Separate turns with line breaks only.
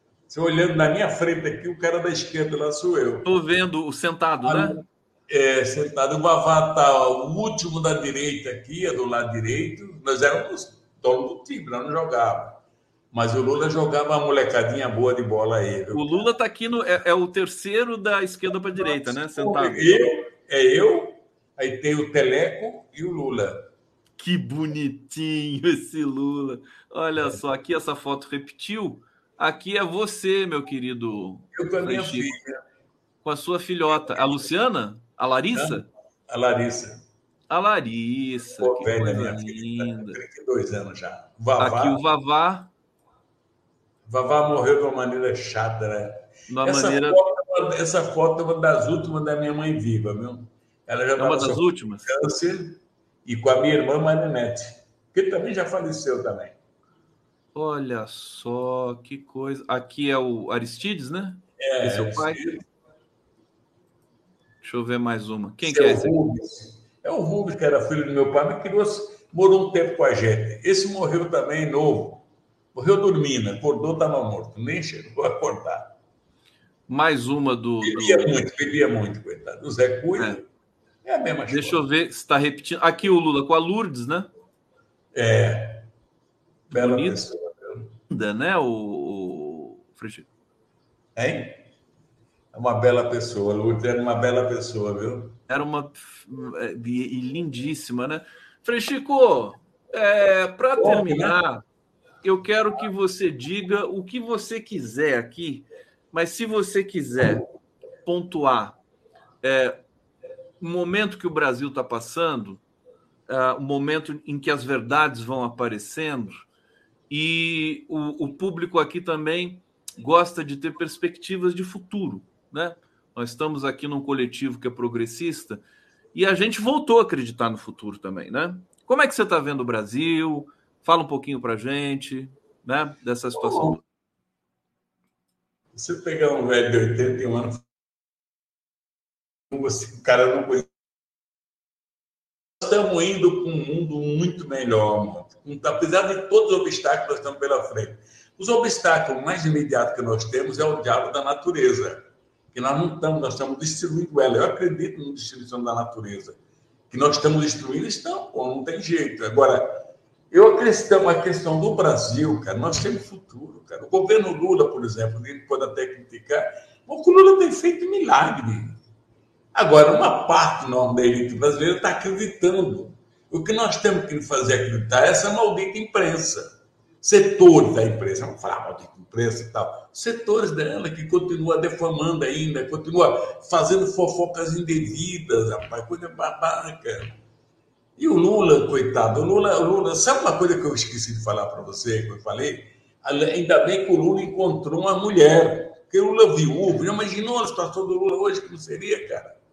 Você olhando na minha frente aqui, o cara da esquerda lá sou eu.
Estou vendo o sentado, né?
É, sentado. O Vavá está o último da direita aqui, é do lado direito. Nós éramos dono do time, nós não jogava. Mas o Lula jogava uma molecadinha boa de bola aí.
Viu? O Lula está aqui no. É, é, o terceiro da esquerda para a direita, né? Sentado.
Eu, é eu, aí tem o Teleco e o Lula.
Que bonitinho esse Lula. Olha é. só, aqui essa foto repetiu. Aqui é você, meu querido.
Eu com a minha filha.
Com a sua filhota. A Luciana? A Larissa?
A Larissa.
A Larissa. Pô, que velha, minha linda.
Filha, 32 anos já.
Vavá. Aqui o Vavá.
Vavá morreu de uma maneira chata, né?
Uma essa, maneira...
foto, é essa foto é uma das últimas da minha mãe viva, viu?
Ela já é uma das últimas?
Câncer, e com a minha irmã Marinette, que também já faleceu também.
Olha só que coisa. Aqui é o Aristides, né?
É,
esse é o pai. Deixa eu ver mais uma. Quem esse que é, é esse?
Rubens. É o Rubens, que era filho do meu pai, mas criou, morou um tempo com a gente. Esse morreu também novo. Morreu dormindo, acordou, estava morto. Nem chegou a acordar.
Mais uma do.
Bebia do... muito, bebia muito, coitado. O Zé Cunha é, é a mesma
Deixa história. eu ver se está repetindo. Aqui o Lula com a Lourdes, né?
É. Bela Bonito. pessoa.
Linda, né, o, o Freixo?
Hein? É uma bela pessoa, Lourdes era uma bela pessoa, viu?
Era uma é, e lindíssima, né? Frechico, é, para terminar, né? eu quero que você diga o que você quiser aqui, mas se você quiser pontuar é, o momento que o Brasil está passando, uh, o momento em que as verdades vão aparecendo, e o, o público aqui também gosta de ter perspectivas de futuro né? Nós estamos aqui num coletivo que é progressista e a gente voltou a acreditar no futuro também, né? Como é que você está vendo o Brasil? Fala um pouquinho para gente, né? Dessa situação.
Se pegar um velho de 81 anos, o cara não conhece. Estamos indo para um mundo muito melhor, mano. apesar de todos os obstáculos que nós estamos pela frente. Os obstáculos mais imediatos que nós temos é o diálogo da natureza que nós não estamos, nós estamos destruindo ela. Eu acredito na destruição da natureza. Que nós estamos destruindo, estamos, pô, não tem jeito. Agora, eu acredito a questão do Brasil, cara, nós temos futuro, cara. O governo Lula, por exemplo, gente pode até criticar, o Lula tem feito milagre. Agora, uma parte não, da elite brasileira está acreditando. O que nós temos que fazer acreditar é essa maldita imprensa. Setores da imprensa, vamos falar maldita imprensa e tal setores dela que continua defamando ainda, continua fazendo fofocas indevidas, rapaz, coisa babaca. E o Lula, coitado, o Lula, o Lula, sabe uma coisa que eu esqueci de falar para você, que eu falei? Ainda bem que o Lula encontrou uma mulher, porque o Lula viúvo, já imaginou a situação do Lula hoje, que não seria, cara?